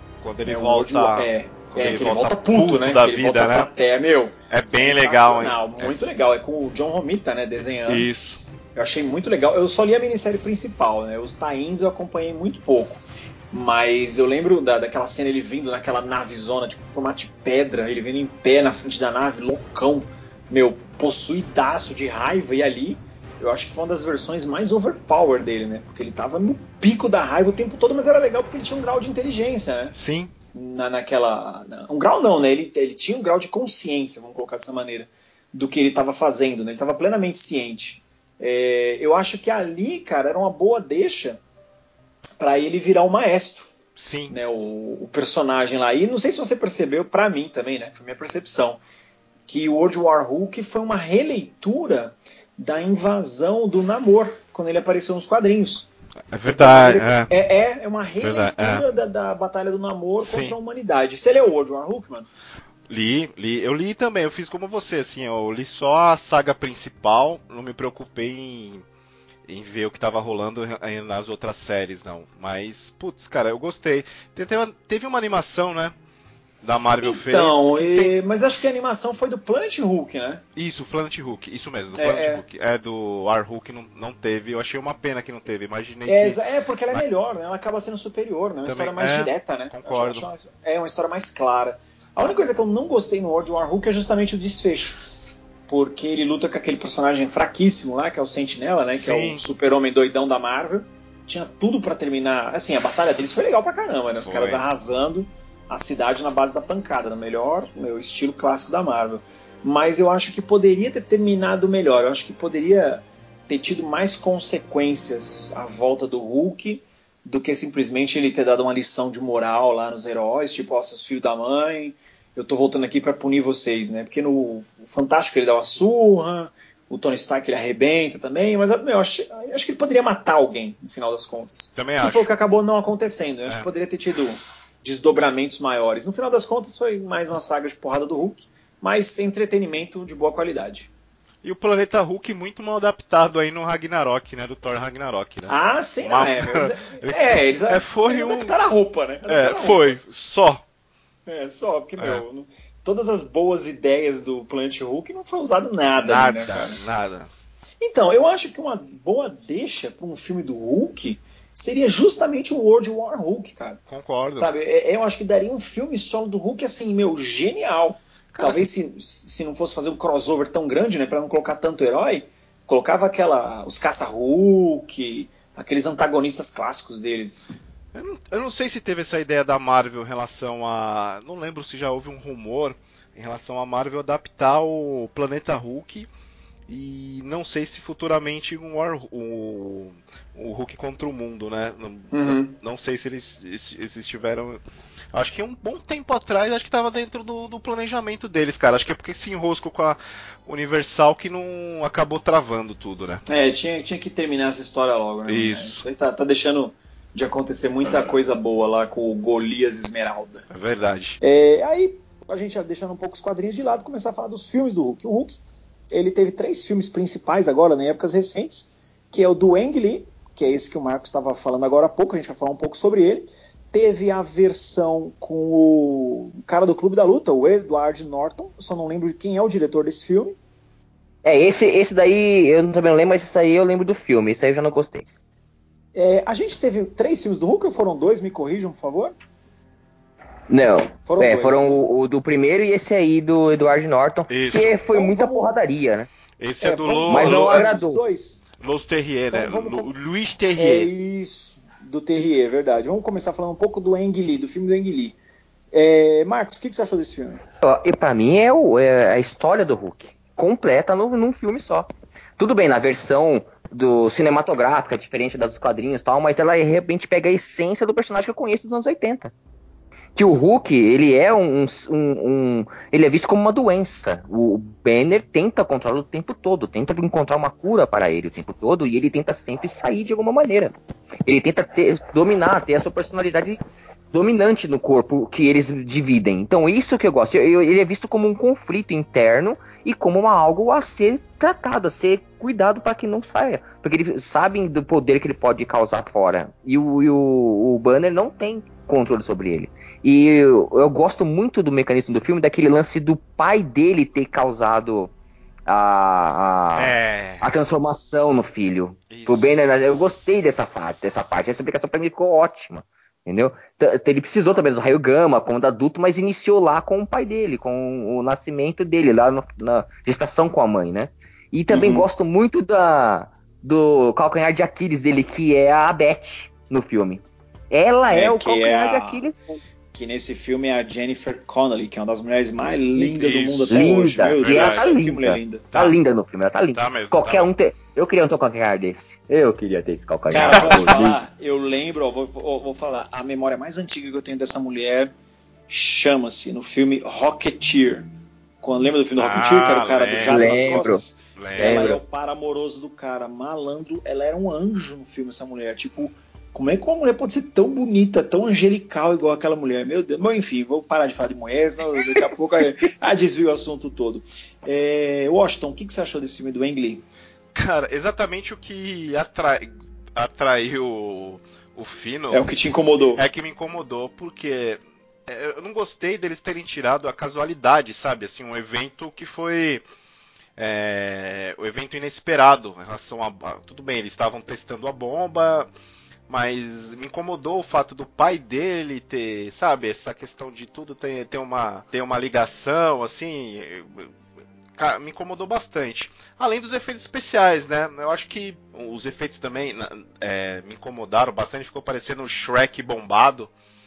Quando ele é, volta... War, é, é, ele, volta, volta puto, puto, né? Da ele vida, volta né? pra terra, meu. É bem legal, hein? Muito é. legal. É com o John Romita, né? Desenhando. Isso. Eu achei muito legal. Eu só li a minissérie principal, né? Os tains eu acompanhei muito pouco. Mas eu lembro da, daquela cena ele vindo naquela navezona, tipo, formato de pedra, ele vindo em pé na frente da nave, loucão, meu, possuidaço de raiva, e ali eu acho que foi uma das versões mais overpower dele, né? Porque ele tava no pico da raiva o tempo todo, mas era legal porque ele tinha um grau de inteligência, né? Sim. Na, naquela. Um grau não, né? Ele, ele tinha um grau de consciência, vamos colocar dessa maneira, do que ele estava fazendo, né? Ele estava plenamente ciente. É, eu acho que ali, cara, era uma boa deixa para ele virar o maestro. Sim. Né, o, o, personagem lá. E não sei se você percebeu, para mim também, né? Foi minha percepção. Que o World War Hulk foi uma releitura da invasão do Namor, quando ele apareceu nos quadrinhos. É verdade. É, é, é uma releitura é. da, da Batalha do Namor Sim. contra a humanidade. Você leu o World War Hulk, mano? Li, li. Eu li também, eu fiz como você, assim, eu li só a saga principal, não me preocupei em, em ver o que tava rolando nas outras séries, não. Mas, putz, cara, eu gostei. Teve uma, teve uma animação, né? Da Marvel fez. Então, mas acho que a animação foi do Planet Hulk, né? Isso, Planet Hulk, isso mesmo, do é, Planet é... Hulk. É do War Hulk não, não teve, eu achei uma pena que não teve, imaginei é, que... É, porque ela é melhor, né? Ela acaba sendo superior, né? Uma Também, história mais é, direta, né? Concordo. é uma história mais clara. A única coisa que eu não gostei no World War Hulk é justamente o desfecho. Porque ele luta com aquele personagem fraquíssimo lá, que é o Sentinela, né? Que Sim. é o super-homem doidão da Marvel. Tinha tudo para terminar. Assim, a batalha deles foi legal pra caramba, né? Os foi. caras arrasando a cidade na base da pancada, no melhor, meu estilo clássico da Marvel. Mas eu acho que poderia ter terminado melhor. Eu acho que poderia ter tido mais consequências à volta do Hulk do que simplesmente ele ter dado uma lição de moral lá nos heróis, tipo, ó, seus filhos da mãe, eu tô voltando aqui para punir vocês, né? Porque no Fantástico ele dá uma surra, o Tony Stark ele arrebenta também, mas eu acho, eu acho que ele poderia matar alguém, no final das contas. Também que acho. foi o que acabou não acontecendo. Eu acho É. que poderia ter tido desdobramentos maiores. No final das contas, foi mais uma saga de porrada do Hulk, mas entretenimento de boa qualidade. E o planeta Hulk muito mal adaptado aí no Ragnarok, né? Do Thor Ragnarok, né? Ah, sim, Uma- ah, é. Eles, Ele- é, eles, é, foi eles um- adaptaram a roupa, né? É, Adaptaram roupa. foi. Só. É, só, porque, É. meu, todas as boas ideias do Planet Hulk não foi usado nada, ali, né, Nada, cara? nada. Então, eu acho que uma boa deixa para um filme do Hulk seria justamente o World War Hulk, cara. Concordo. Sabe? É- Eu acho que daria um filme solo do Hulk, assim, meu, genial. Cara, Talvez se, se não fosse fazer um crossover tão grande, né, para não colocar tanto herói, colocava aquela os caça-Hulk, aqueles antagonistas clássicos deles. Eu não, eu não sei se teve essa ideia da Marvel em relação a. Não lembro se já houve um rumor em relação a Marvel adaptar o Planeta Hulk. E não sei se futuramente um War, o, o Hulk contra o mundo, né? Não, Uhum. não sei se eles, eles estiveram. Acho que um bom tempo atrás, acho que estava dentro do, do planejamento deles, cara. Acho que é porque se enroscou com a Universal que não acabou travando tudo, né? É, tinha, tinha que terminar essa história logo, né? Isso. Isso aí tá, tá deixando de acontecer muita coisa boa lá com o Golias Esmeralda. É verdade. É, aí, a gente já deixando um pouco os quadrinhos de lado, começar a falar dos filmes do Hulk. O Hulk, ele teve três filmes principais agora, né, em épocas recentes, que é o do Ang Lee, que é esse que o Marcos estava falando agora há pouco, a gente vai falar um pouco sobre ele. Teve a versão com o cara do Clube da Luta, o Edward Norton, só não lembro de quem é o diretor desse filme. É, esse, esse daí eu também não lembro, mas esse aí eu lembro do filme. Esse aí eu já não gostei. É, a gente teve três filmes do Hulk, ou foram dois? Me corrijam, por favor. Não. Foram é, foram né? o, o do primeiro e esse aí do Edward Norton. Isso. Que foi Então, muita vamos- porradaria, né? Esse é, do vamos- Lu, Mas não agradou. Dois. Los Terrier, né? Então, vamos Lu- com- Luiz É Terrier. isso, do Terrier, é verdade. Vamos começar falando um pouco do Ang Lee, do filme do Ang Lee. É, Marcos, o que, que você achou desse filme? E pra mim é, o- é a história do Hulk. Completa no, num filme só. Tudo bem, na versão do cinematográfica, diferente das dos quadrinhos e tal, mas ela de repente pega a essência do personagem que eu conheço dos anos 80. Que o Hulk, ele é um, um- um- Ele é visto como uma doença. O Banner tenta controlá-lo o tempo todo, tenta encontrar uma cura para ele o tempo todo, e ele tenta sempre sair de alguma maneira. Ele tenta ter- dominar, ter a sua personalidade dominante no corpo que eles dividem. Então, isso que eu gosto. Eu- eu- ele é visto como um conflito interno e como uma, algo a ser tratado, a ser cuidado para que não saia. Porque eles sabem do poder que ele pode causar fora. E o, e o- o Banner não tem controle sobre ele. E eu, eu gosto muito do mecanismo do filme, daquele lance do pai dele ter causado a, a, É. a transformação no filho. Isso. O Banner, eu gostei dessa parte, dessa parte. Essa explicação pra mim ficou ótima. Entendeu? Ele precisou também do raio gama quando adulto, mas iniciou lá com o pai dele, com o nascimento dele, lá no- na gestação com a mãe, né? E também Uhum. gosto muito da do calcanhar de Aquiles dele, que é a Beth no filme. Ela é, É, o que calcanhar é de a- Aquiles. Que nesse filme é a Jennifer Connelly, que é uma das mulheres mais lindas do mundo até Linda, hoje. Meu Deus ela tá céu, que linda. mulher linda. Tá, Tá. linda no filme, ela tá linda. Tá mesmo, Qualquer tá um ter. Eu queria um calcanhar desse. Eu queria ter esse calcanhar. Cara, posso falar? Eu lembro, ó, vou, vou- vou falar, a memória mais antiga que eu tenho dessa mulher chama-se no filme Rocketeer. Quando lembra do filme do Ah, Rocketeer, que era o cara do jato nas lembro. costas? Lembra? Ela Lembro. é o par amoroso do cara, malandro. Ela era um anjo no filme, essa mulher. Tipo, como é que uma mulher pode ser tão bonita, tão angelical igual aquela mulher? Meu Deus. Bom, enfim, vou parar de falar de mulher, senão daqui a pouco ah, desvio o assunto todo. É, Washington, o que, que você achou desse filme do Ang Lee? Cara, exatamente o que atrai, atraiu o, Fino É o que te incomodou. é que me incomodou, porque é, eu não gostei deles terem tirado a casualidade, sabe? Assim, um evento que foi. É, o evento inesperado em relação a. a- Tudo bem, eles estavam testando a bomba, mas me incomodou o fato do pai dele ter, sabe, essa questão de tudo ter, ter, uma, ter uma ligação, assim. Me incomodou bastante. Além dos efeitos especiais, né? Eu acho que os efeitos também é, me incomodaram bastante. Ficou parecendo um Shrek bombado.